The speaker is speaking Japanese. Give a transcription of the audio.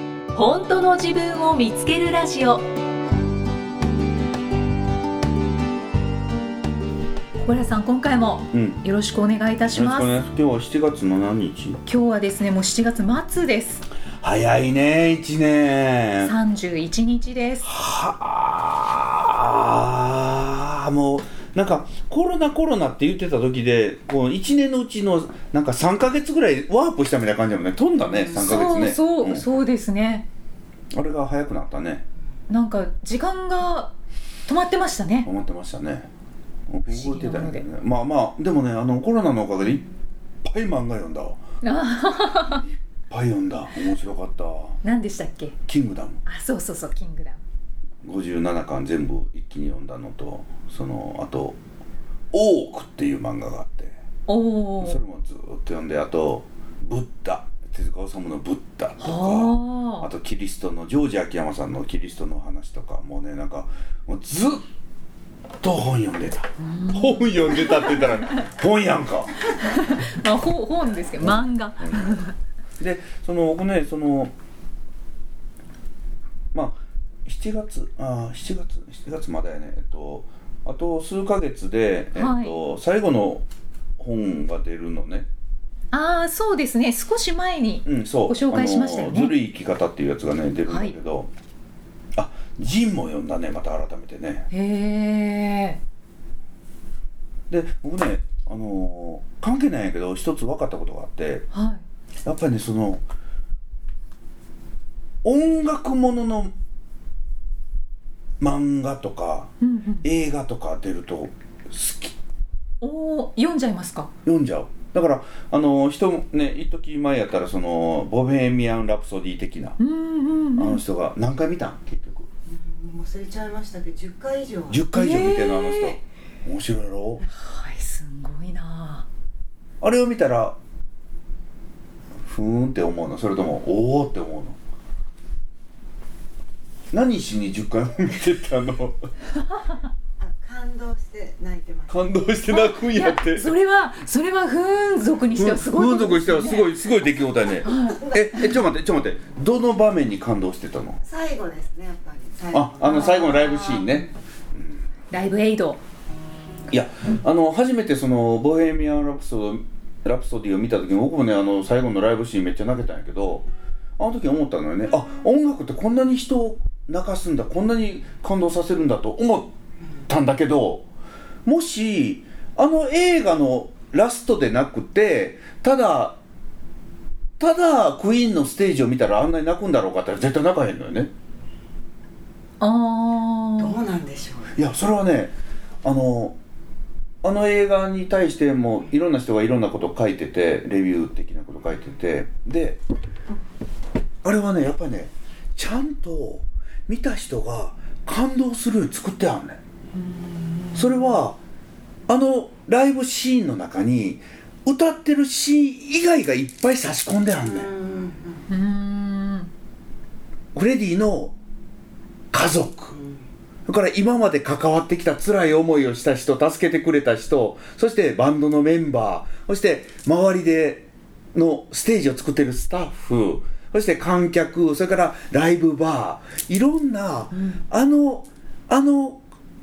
本当の自分を見つけるラジオ。小倉さん今回もうん。よろしくお願いいたします。よろしくお願いします。今日は7月の何日？今日はですねもう7月末です。早いね1年。31日です。はあもうなんかコロナコロナって言ってた時でこう1年のうちのなんか3か月ぐらいワープしたみたいな感じだもんね。飛んだね3か月ね。そうそう、ん。そうですね。あれが早くなったね。なんか時間が止まってましたね。思ってましたね。思議動いてたよね。まあまあでもねあのコロナのおかげでいっぱい漫画読んだわ。いっあぱい読んだ。面白かった。何でしたっけ「キングダム。あそうそうそうキングダム」57巻全部一気に読んだのとそのあと「オーク」っていう漫画があってそれもずっと読んであと「ブッダ」手塚治虫の「ブッダ」とかあ。あとキリストのジョージ秋山さんのキリストの話とかもうねなんかもうずっと本読んでた。本読んでたって言ったら本やんか。まあ本本ですけど漫画。でその僕ねそのまあ7月？あー7月。7月まだやね。えっとあと数ヶ月で、えっと最後の本が出るのね。ああそうですね。少し前にうんそう。ご紹介しましたよね。あのずるい生き方っていうやつがね出るんだけど、あジンも読んだねまた改めてね。へえで僕ねあのー関係ないんやけど一つ分かったことがあって。はい。やっぱりねその音楽ものの漫画とかうんうん。映画とか出ると好き。おお読んじゃいますか？読んじゃう。だからあの人ね一時前やったらそのボヘミアン・ラプソディ的なうんうんうん。あの人が何回見たん？結局。うん忘れちゃいましたけど10回以上。10回以上見てるのあの人。へ面白いやろ？はいすごいな。あれを見たらふーんって思うの。それともおおって思うの？何しに10回も見てたの？あ感動して泣いてます。感動して泣くんやって。それはそれは風俗にしてはすごい風俗してはすごいい。すごい出来事やね。ええちょっと待ってちょっと待って。どの場面に感動してたの？最後ですねやっぱり。最後ああの最後のライブシーンね。ライブエイド。いやあの初めてその「ボヘミアン・ラプソラプソディ」を見た時に僕もねあの最後のライブシーンめっちゃ泣けたんやけどあの時思ったのよね。あ音楽ってこんなに人を泣かすんだこんなに感動させるんだと思ったんだけどもしあの映画のラストでなくてただただクイーンのステージを見たらあんなに泣くんだろうかって絶対泣かへんのよね。ああどうなんでしょう。いやそれはねあのあの映画に対してもいろんな人がいろんなことを書いててレビュー的なこと書いてて。であれはねやっぱりねちゃんと見た人が感動する作ってあんねん。それはあのライブシーンの中に歌ってるシーン以外がいっぱい差し込んであんねん。フレディの家族。それから今まで関わってきた辛い思いをした人助けてくれた人そしてバンドのメンバーそして周りでのステージを作ってるスタッフそして観客それからライブバーいろんな、あのあの